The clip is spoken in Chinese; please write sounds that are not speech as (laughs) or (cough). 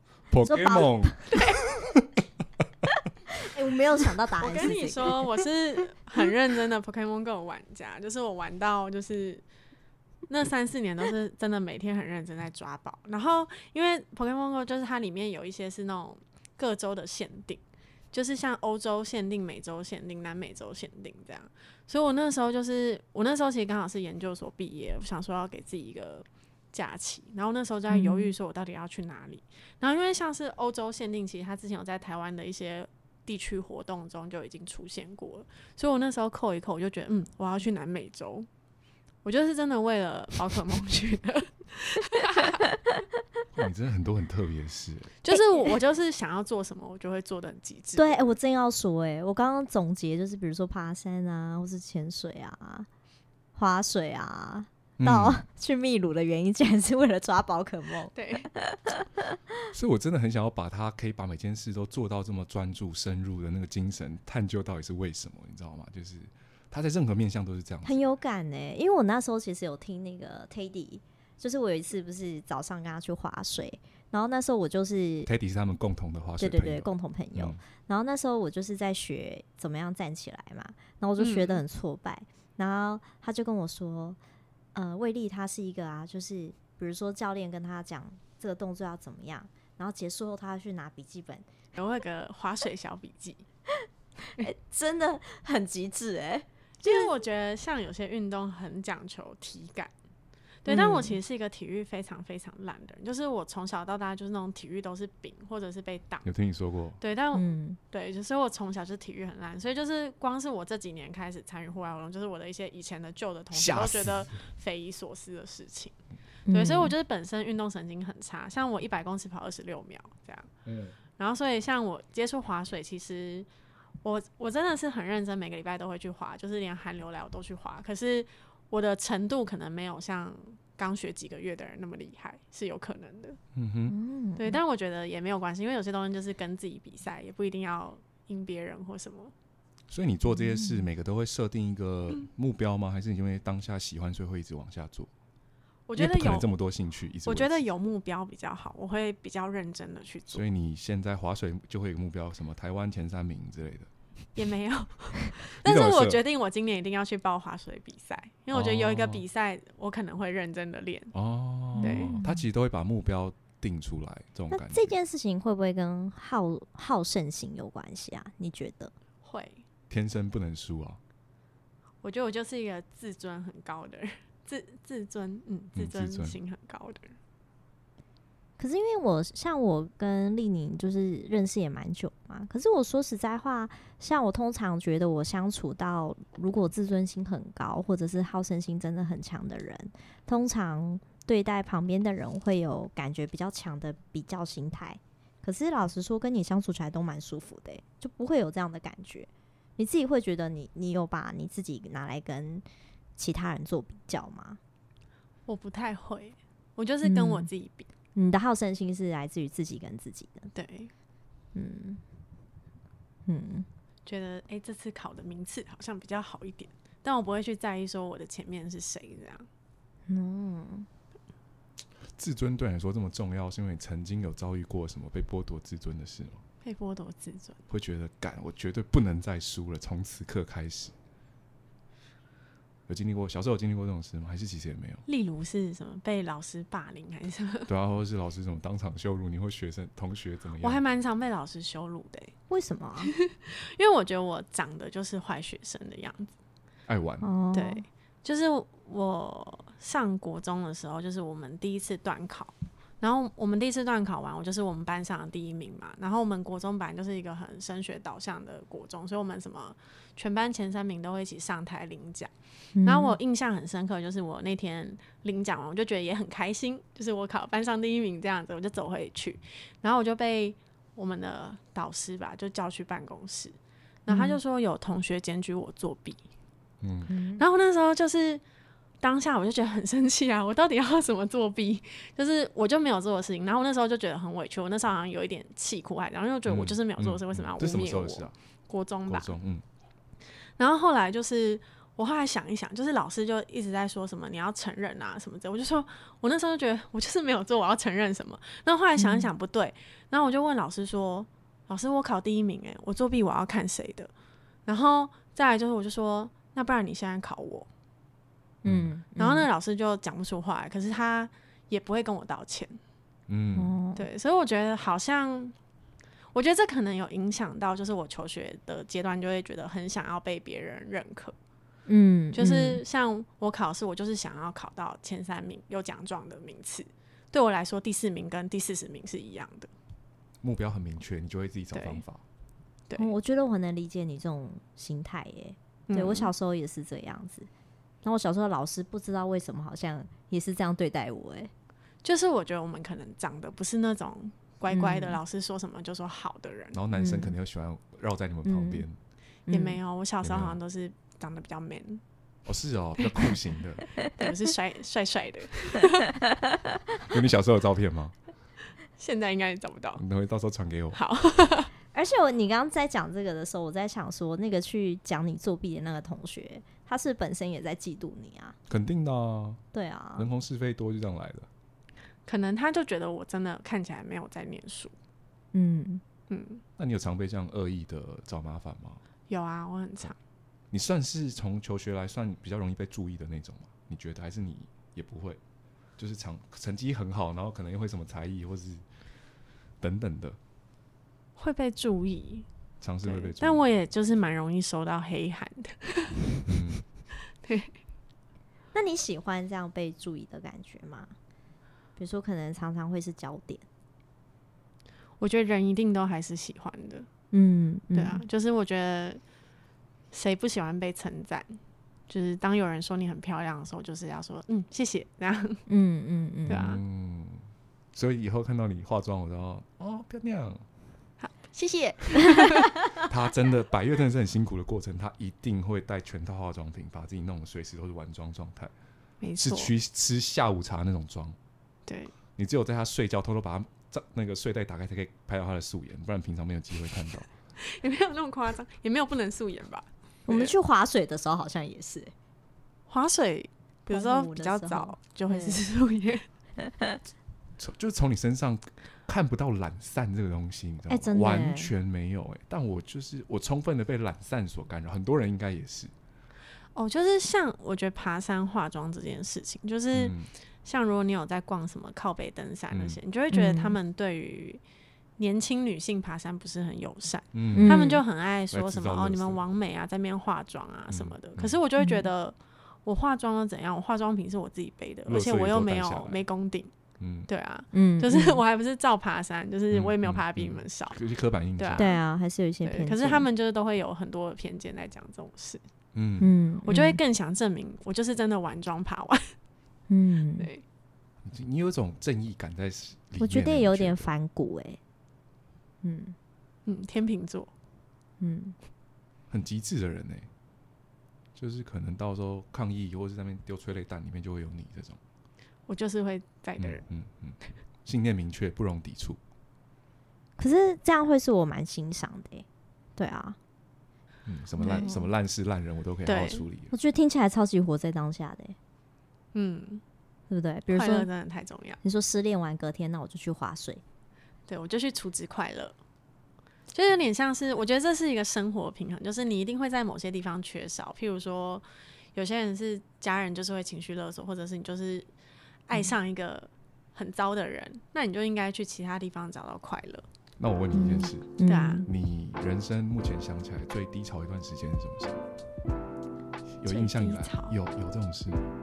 说把 Pokemon，哎、我没有想到答我案跟是你这个。 (laughs) 说，我是很认真的 Pokemon Go 玩家，就是我玩到就是那三四年都是真的每天很认真在抓宝。然后因为 Pokemon Go 就是它里面有一些是那种各州的限定，就是像欧洲限定、美洲限定、南美洲限定这样。所以我那时候就是我那时候其实刚好是研究所毕业，我想说要给自己一个。假期，然后那时候就在嗯犹豫，说我到底要去哪里。然后因为像是欧洲限定，其实它之前有在台湾的一些地区活动中就已经出现过了，所以我那时候扣一扣，我就觉得，嗯，我要去南美洲。我就是真的为了宝可梦去的， (laughs) 哇你真的很多很特别的事欸，就是我我就是想要做什么，我就会做的很极致。对，哎我正要说、哎，我刚刚总结就是，比如说爬山啊，或是潜水啊、划水啊，到 (laughs) 去秘鲁的原因，竟然是为了抓宝可梦。对， (laughs) 所以我真的很想要把他可以把每件事都做到这么专注、深入的那个精神，探究到底是为什么，你知道吗？就是他在任何面向都是这样子很。有感呢、因为我那时候其实有听那个 Teddy，就是我有一次不是早上跟他去划水，然后那时候我就是。 Teddy 是他们共同的划对水对朋友，对，共同朋友。嗯然后那时候我就是在学怎么样站起来嘛，然后我嗯就学得很挫败。然后他就跟我说，呃，魏丽她是一个啊，就是比如说教练跟他讲这个动作要怎么样，然后结束后他要去拿笔记本，我有个划水小笔记，真的很极致哎、因为我觉得像有些运动很讲求体感，对，但我嗯其实是一个体育非常非常烂的人，就是我从小到大就是那种体育都是饼或者是被挡。有听你说过，对，但嗯，对，就是我从小就是体育很烂，所以就是光是我这几年开始参与户外活动，就是我的一些以前的旧的同学吓都死觉 (laughs) 得匪夷所思的事情。对，嗯所以我就就是本身运动神经很差，像我一百公尺跑二十六秒这样，嗯，然后所以像我接触滑水，其实我我真的是很认真，每个礼拜都会去滑，就是连寒流来我都去滑，可是我的程度可能没有像刚学几个月的人那么厉害，是有可能的。嗯哼，嗯对，但我觉得也没有关系，因为有些东西就是跟自己比赛，也不一定要赢别人或什么。所以你做这些嗯事，每个都会设定一个目标吗？还是你因为当下喜欢，所以会一直往下做？我我觉得不可能这有，么多兴趣，一直我维觉得持。有目标比较好，我会比较认真的去做所。以你现在划水就会有个目标，什么台湾前三名之类的。也没有， (laughs) 但是怎么我设决定我今年一定要去报滑水比赛，因为我觉得有一个哦比赛我可能会认真的练。哦，对他其实都会把目标定出来，这种那感觉。这件事情会不会跟好好胜心有关系啊？你觉得？会，天生不能输啊，我觉得我就是一个自尊很高的人，自自尊，嗯，自嗯自尊尊心很高的人。可是因为我像我跟丽宁就是认识也蛮久嘛，可是我说实在话，像我通常觉得我相处到如果自尊心很高或者是好胜心真的很强的人，通常对待旁边的人会有感觉比较强的比较心态。可是老实说，跟你相处起来都蛮舒服的欸、就不会有这样的感觉。你自己会觉得你你有把你自己拿来跟其他人做比较吗？我不太会，我就是跟我嗯自己比。你的好胜心是来自于自己跟自己的，对，嗯嗯。觉得诶，这次考的名次好像比较好一点，但我不会去在意说我的前面是谁这样。嗯，自尊对你来说这么重要，是因为你曾经有遭遇过什么被剥夺自尊的事吗？被剥夺自尊，会觉得干，我绝对不能再输了，从此刻开始。有经历过小时候有经历过这种事吗？还是其实也没有？例如是什么被老师霸凌还是什么？对啊，或者是老师怎么当场羞辱你，或学生同学怎么样？我还蛮常被老师羞辱的欸、为什 (laughs) 么啊？因为我觉得我长得就是坏学生的样子。爱玩，哦，对，就是我上国中的时候，就是我们第一次段考，然后我们第一次段考完，我就是我们班上的第一名嘛。然后我们国中本来就是一个很升学导向的国中，所以我们什么全班前三名都会一起上台领奖。嗯嗯然后我印象很深刻，就是我那天领奖完，我就觉得也很开心，就是我考班上第一名这样子，我就走回去，然后我就被我们的导师吧就叫去办公室，然后他就说有同学检举我作弊，嗯，嗯，然后那时候就是当下我就觉得很生气啊，我到底要怎么作弊？就是我就没有做的事情，然后我那时候就觉得很委屈，我那时候好像有一点气哭还然后就觉得我就是没有做的事，嗯为什么要污这什么时蔑候的事我？啊？国中高吧，中，嗯，然后后来就是我后来想一想，就是老师就一直在说什么你要承认啊什么的，我就说我那时候就觉得我就是没有做，我要承认什么。那后来想一想不对，然后我就问老师说：“老师，我考第一名、欸，我作弊我要看谁的？”然后再来就是我就说：“那不然你现在考我。”嗯，然后那嗯个老师就讲不出话来，可是他也不会跟我道歉。嗯哦，对，所以我觉得好像，我觉得这可能有影响到，就是我求学的阶段就会觉得很想要被别人认可，嗯，就是像我考试，我就是想要考到前三名有奖状的名次，对我来说第四名跟第四十名是一样的。目标很明确，你就会自己找对方法。对，嗯、哦我觉得我很能理解你这种心态耶。对我嗯小时候也是这样子，然后我小时候的老师不知道为什么好像也是这样对待我哎。就是我觉得我们可能长得不是那种乖乖的，嗯老师说什么就说好的人，然后男生嗯肯定会喜欢绕在你们旁边。嗯也没有，有。我小时候也没有好像都是长得比较 man， (laughs) 哦，是哦，比较酷型的。 (laughs) 对我是帅帅帅的，有你小时候有照片吗？现在应该也找不到。你等会到时候传给我。好， (laughs) 而且我你刚刚在讲这个的时候，我在想说，那个去讲你作弊的那个同学，他是本身也在嫉妒你啊？肯定的啊，对啊，人红是非多就这样来的。可能他就觉得我真的看起来没有在念书。嗯，嗯，那你有常被这样恶意的找麻烦吗？有啊，我很常。你算是从求学来算比较容易被注意的那种吗？你觉得还是你也不会？就是常成绩很好，然后可能又会什么才艺，或是等等的，会被注意，尝试会被对注意。，但我也就是蛮容易收到黑函的。嗯，那你喜欢这样被注意的感觉吗？比如说，可能常常会是焦点。我觉得人一定都还是喜欢的，嗯，对啊，就是我觉得谁不喜欢被称赞？就是当有人说你很漂亮的时候，就是要说嗯谢谢，然后嗯，嗯嗯对啊嗯，所以以后看到你化妆，我都要哦漂 (laughs) 亮。谢谢。她真的百月真的是很辛苦的过程，她一定会带全套化妆品，把自己弄得随时都是完妆状态，没是错，去吃下午茶那种妆。对，你只有在她睡觉偷偷把她帐那个睡袋打开，才可以拍到她的素颜，不然平常没有机会看 (laughs) 到。也没有那么夸张，也没有不能素颜吧。 (laughs) 我们去划水的时候好像也是，划水有时候比较澎湖的时候早就会是素颜，从就是从你身上看不到懒散这个东西，你知道吗？哎真的哎完全没有哎、但我就是我充分的被懒散所干扰，很多人应该也是。哦，就是像我觉得爬山化妆这件事情，就是嗯，像如果你有在逛什么靠北登山那嗯些，你就会觉得他嗯们对于年轻女性爬山不是很友善，嗯他们就很爱说制什么造哦，垃你们圾王美啊，在那边化妆啊什嗯么的。嗯可是我就会觉得。我化妆又怎样？我化妆品是我自己背的，而垃且圾我也又都没带下有来没功顶，嗯，对啊，嗯就是我还不是照爬山，就是嗯我也没有嗯爬的比你嗯们少，有些刻板印对啊象。对啊，还是有一些对，偏见。可是他，们就是都会有很多的偏见在讲这种事，嗯，嗯，我就会更想证明我就是真的玩妆爬完。嗯，嗯对，你有一种正义感在里面。我觉得欸也有点反骨哎，嗯嗯，天秤座，嗯，很极致的人哎、就是可能到时候抗议或是在那边丢催泪弹，里面就会有你这种。我就是会在的嗯人。嗯嗯，信念明确，不容抵触。可是这样会是我蛮欣赏的欸，对啊，嗯，什么烂对什么烂事烂人，我都可以好好对处理。我觉得听起来超级活在当下的欸，嗯，对不对？比如快乐真说的太重要。你说失恋完隔天，那我就去划水，对我就去除职快乐，就有点像是我觉得这是一个生活平衡，就是你一定会在某些地方缺少，譬如说有些人是家人就是会情绪勒索，或者是你就是爱上一个很糟的人，那你就应该去其他地方找到快乐。那我问你一件事，对啊嗯，你人生目前想起来最低潮一段时间是什么时候？有印象以来最低潮，有有这种事吗？